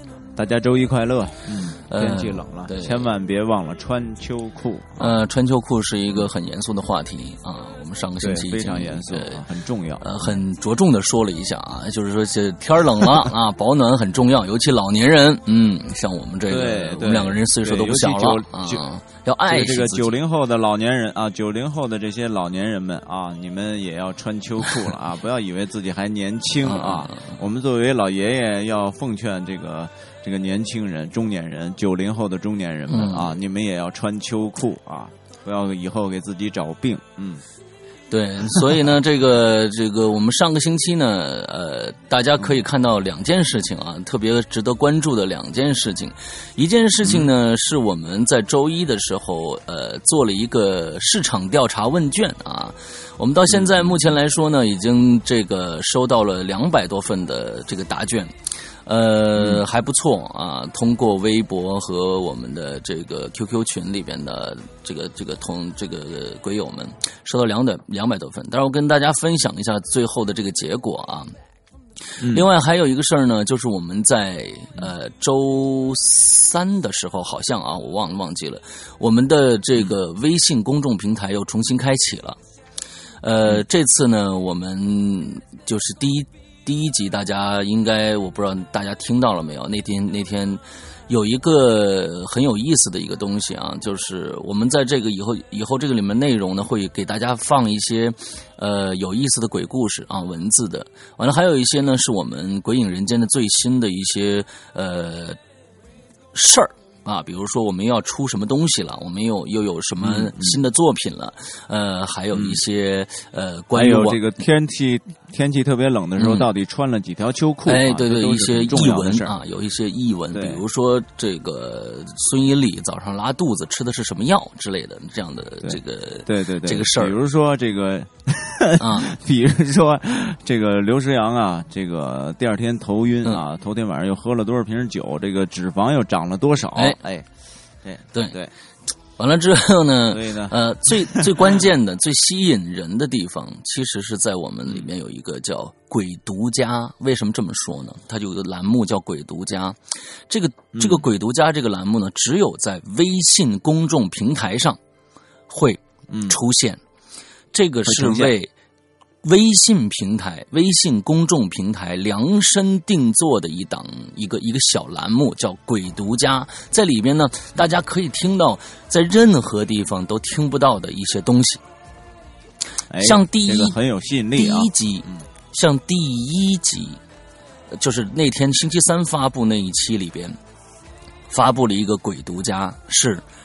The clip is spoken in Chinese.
大家周一快乐。嗯，天气冷了，对千万别忘了穿秋裤。呃，穿秋裤是一个很严肃的话题啊。我们上个星对，期非常严肃对，很重要。呃，很着重的说了一下啊，就是说这天儿冷了 啊，保暖很重要，尤其老年人，嗯，像我们这个，对对我们两个人岁数都不小了对尤其九啊，要爱这个九零后的老年人啊，九零后的这些老年人们啊，你们也要穿秋裤了啊！不要以为自己还年轻啊。我们作为老爷爷，要奉劝这个这个年轻人、中年人、九零后的中年人们嗯啊，你们也要穿秋裤啊，不要以后给自己找病。嗯，对，所以呢，这 个这个，我们上个星期呢，呃，大家可以看到两件事情啊，特别值得关注的两件事情。一件事情呢，是我们在周一的时候，呃，做了一个市场调查问卷啊。我们到现在目前来说呢，已经这个收到了两百多份的这个答卷。呃，还不错啊！通过微博和我们的这个 QQ 群里边的这个这个同这个鬼友们，收到两百两百多份。但是，我跟大家分享一下最后的这个结果啊。另外还有一个事儿呢，就是我们在呃周三的时候，好像啊，我忘忘记了，我们的这个微信公众平台又重新开启了。呃，这次呢，我们就是第一第一集，大家应该我不知道大家听到了没有？那天那天有一个很有意思的一个东西啊，就是我们在这个以后以后这个里面内容呢，会给大家放一些呃有意思的鬼故事啊，文字的。完了，还有一些呢，是我们《鬼影人间》的最新的一些呃事儿。啊，比如说我们要出什么东西了，我们又又有什么新的作品了，呃，还有一些呃关于我还有这个天气天气特别冷的时候，嗯到底穿了几条秋裤啊？哎，对对，一些译文啊，有一些译文，比如说这个孙一礼早上拉肚子吃的是什么药之类的，这样的这个对对对，这个事儿比如说这个，啊，比如说这个刘诗阳啊，这个第二天头晕嗯啊，头天晚上又喝了多少瓶酒，这个脂肪又长了多少？哎哎，对对对，完了之后呢呃，最最关键的、最吸引人的地方，其实是在我们里面有一个叫“鬼独家”。为什么这么说呢？它就有个栏目叫“鬼独家”。这个这个“鬼独家”这个栏目呢，只有在微信公众平台上会嗯出现。这个是为微信平台、微信公众平台量身定做的一档一个一个小栏目，叫“鬼独家”。在里边呢，大家可以听到在任何地方都听不到的一些东西。哎像第一这个很有吸引力啊，一集，像第一集，就是那天星期三发布那一期里边，发布了一个鬼独家，是